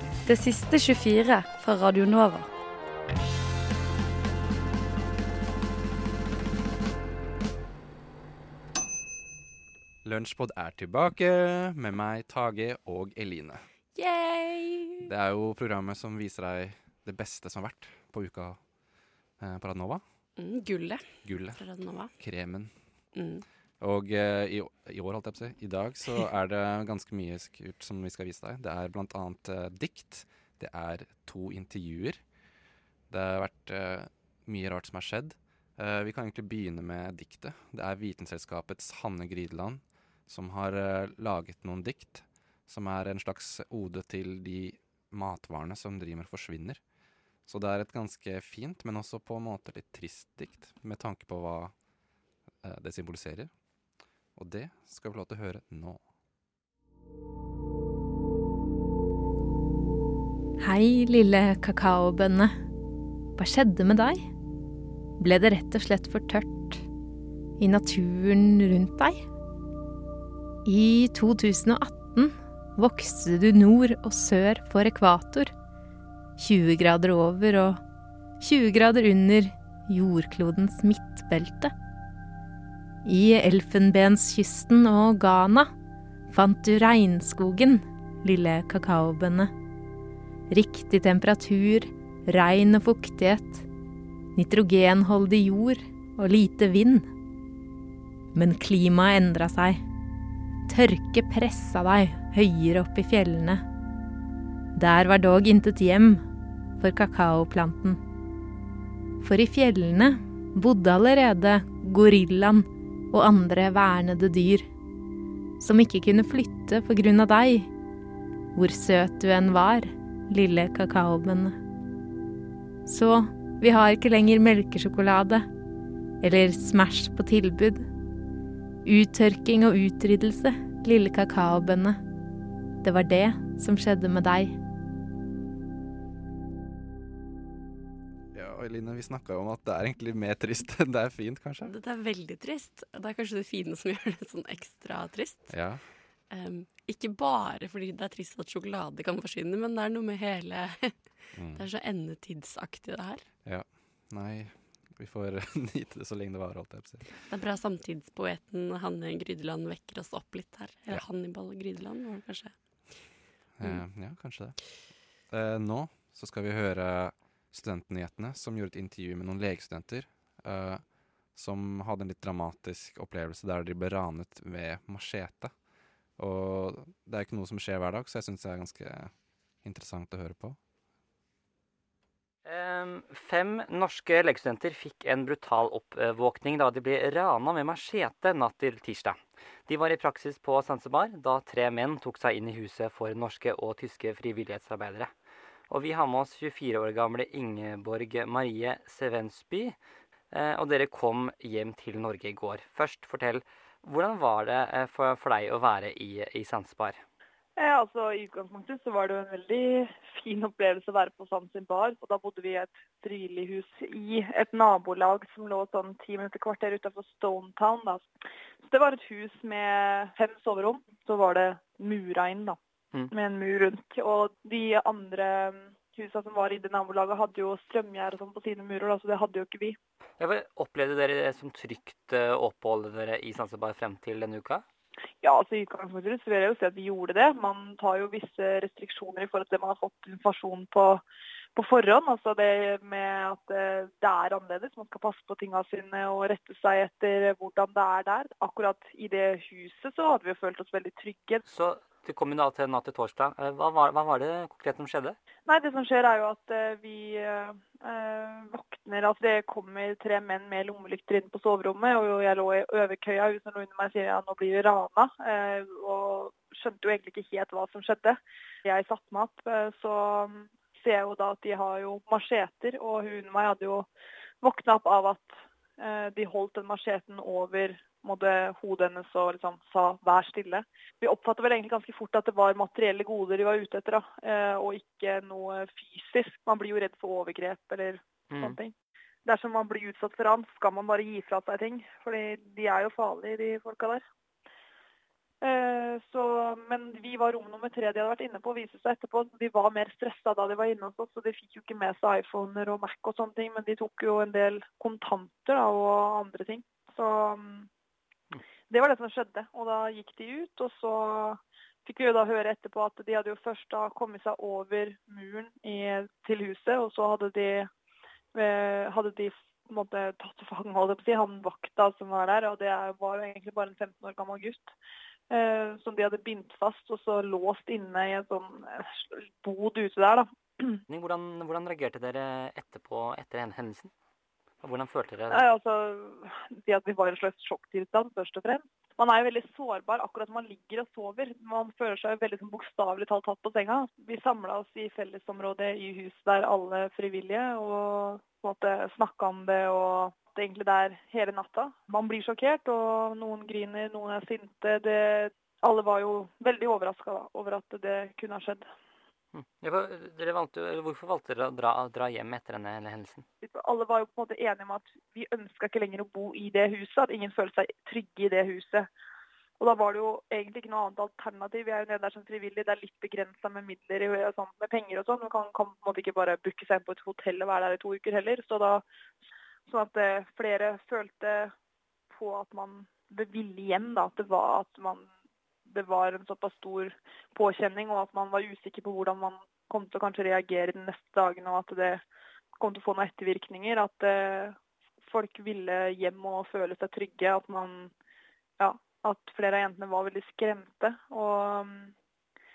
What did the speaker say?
det siste 24 fra Radio Nova. Lunsjpod er tilbake med meg, Tage og Eline. Yay! Det er jo programmet som viser deg det beste som har vært på uka eh, på Radnova. Mm, gullet Gullet, fra Radnova. kremen. Mm. Og eh, i, i år, holdt jeg på å si, i dag så er det ganske mye skurt som vi skal vise deg. Det er blant annet eh, dikt. Det er to intervjuer. Det har vært eh, mye rart som har skjedd. Eh, vi kan egentlig begynne med diktet. Det er Vitenselskapets Hanne Grydeland som har eh, laget noen dikt. Som er en slags ode til de matvarene som driver med forsvinner. Så det er et ganske fint, men også på en måte litt trist dikt, med tanke på hva eh, det symboliserer. Og det skal vi få lov til å høre nå. Hei, lille kakaobønne. Hva skjedde med deg? Ble det rett og slett for tørt i naturen rundt deg? I 2018 vokste du nord og sør for ekvator. 20 grader over og 20 grader under jordklodens midtbelte. I Elfenbenskysten og Ghana fant du regnskogen, lille kakaobønne. Riktig temperatur, regn og fuktighet, nitrogenholdig jord og lite vind. Men klimaet endra seg. Tørke pressa deg høyere opp i fjellene. Der var dog intet hjem for kakaoplanten. For i fjellene bodde allerede gorillaen og andre vernede dyr, som ikke kunne flytte på grunn av deg, hvor søt du enn var, lille kakaobønne. Så vi har ikke lenger melkesjokolade eller Smash på tilbud. Uttørking og utryddelse, lille kakaobønne. Det var det som skjedde med deg. Eline, vi snakka jo om at det er egentlig mer trist enn det er fint, kanskje? Det er veldig trist. Det er kanskje det fine som gjør det sånn ekstra trist. Ja. Um, ikke bare fordi det er trist at sjokolade kan forsvinne, men det er noe med hele Mm. Det er så endetidsaktig, det her. ja. Nei, vi får nyte det så lenge det varer, holdt jeg på å si. Det er bra samtidspoeten Hanne Grydeland vekker oss opp litt her. Eller Ja. Hannibal Grydeland, var det kanskje. Eh, ja, kanskje det. Uh, nå så skal vi høre Studentnyhetene, som gjorde et intervju med noen legestudenter. uh, som hadde en litt dramatisk opplevelse der de ble ranet ved machete. Og det er ikke noe som skjer hver dag, så jeg syns det er ganske interessant å høre på. Um, fem norske legestudenter fikk en brutal oppvåkning da de ble rana med machete natt til tirsdag. De var i praksis på Zanzibar da tre menn tok seg inn i huset for norske og tyske frivillighetsarbeidere. Og vi har med oss 24 år gamle Ingeborg Marie Sevensby. eh, Og dere kom hjem til Norge i går. Først, fortell. Hvordan var det eh, for, for deg å være i, i Sandsbar? Ja, altså I utgangspunktet så var det jo en veldig fin opplevelse å være på Sandsbar, og Da bodde vi i et frivillighus i et nabolag som lå sånn ti minutter kvarter utenfor Stonetown. Da. Så Det var et hus med fem soverom. Så var det mura inn da, Mm. med en mur rundt. Og de andre husa som var i det nabolaget, hadde jo strømgjerde sånn på sine murer, da, så det hadde jo ikke vi. Ja, Opplevde dere det som trygt oppholdet å oppholde dere i Zanzibar frem til denne uka? Ja, altså I utgangspunktet så vil jeg jo si at vi gjorde det. Man tar jo visse restriksjoner i forhold til det man har fått informasjon på, på forhånd. Altså det med at eh, det er annerledes. Man skal passe på tingene sine og rette seg etter hvordan det er der. Akkurat i det huset så hadde vi jo følt oss veldig trygge. Så det kom jo da til natt til torsdag. Eh, Hva var, hva var det konkret som skjedde? Nei, det som skjer er jo at eh, vi eh, våkner Altså det kommer tre menn med lommelykter inn på soverommet, og jeg lå i overkøya, hun som lå under meg sier ja, nå blir du rana. og skjønte jo egentlig ikke helt hva som skjedde. Jeg satte meg opp, så mm, ser jeg jo da at de har jo macheter, og hun under meg hadde jo våkna opp av at de holdt den macheten over måtte hodet hennes og liksom sa 'vær stille'. Vi oppfattet vel egentlig ganske fort at det var materielle goder de var ute etter, da, eh, og ikke noe fysisk. Man blir jo redd for overgrep eller Mm. sånne ting. Dersom man blir utsatt for ran, skal man bare gi fra seg ting. Fordi de er jo farlige, de folka der. Eh, så, men vi var rom nummer tre de hadde vært inne på, viste seg etterpå. De var mer stressa da de var inne hos oss, så de fikk jo ikke med seg iPhoner og Mac og sånne ting. Men de tok jo en del kontanter da, og andre ting. Så mm, det var det som skjedde. Og da gikk de ut, og så fikk vi jo da høre etterpå at de hadde jo først da kommet seg over muren i, til huset, og så hadde de, eh, hadde de på tatt til fange holdt jeg på å han vakta som var der, og det var jo egentlig bare en 15 år gammel gutt. Eh, som de hadde bindt fast og så låst inne i en sånn eh, bod ute der. da. Hvordan, hvordan reagerte dere etterpå etter hen- hendelsen? Hvordan følte dere det? Altså, det at vi var i en slags sjokktilstand, først og fremst. Man er jo veldig sårbar akkurat når man ligger og sover. Man føler seg veldig som bokstavelig talt tatt på senga. Vi samla oss i fellesområdet i huset der alle frivillige, og på en måte snakka om det og det egentlig der hele natta. Man blir sjokkert, og noen griner, noen er sinte. Det, alle var jo veldig overraska over at det kunne ha skjedd. Valgte, jo- hvorfor valgte dere å dra, dra hjem etter denne hendelsen? alle var jo på en måte enige om at vi ønska ikke lenger å bo i det huset. At ingen følte seg trygge i det huset. Og da var det jo egentlig ikke noe annet alternativ. Vi er jo nede der som frivillige. Det er litt begrensa med midler og sånn, med penger og sånn. Man kan, kan på en måte ikke bare booke seg inn på et hotell og være der i to uker heller. Så da, sånn at eh, flere følte på at man ville hjem. da, At det var at man det var en såpass stor påkjenning, og at man var usikker på hvordan man kom til å kanskje reagere de neste dagene, og at det kom til å få noen ettervirkninger. At eh, folk ville hjem og føle seg trygge. At man Ja, at flere av jentene var veldig skremte. Og mm,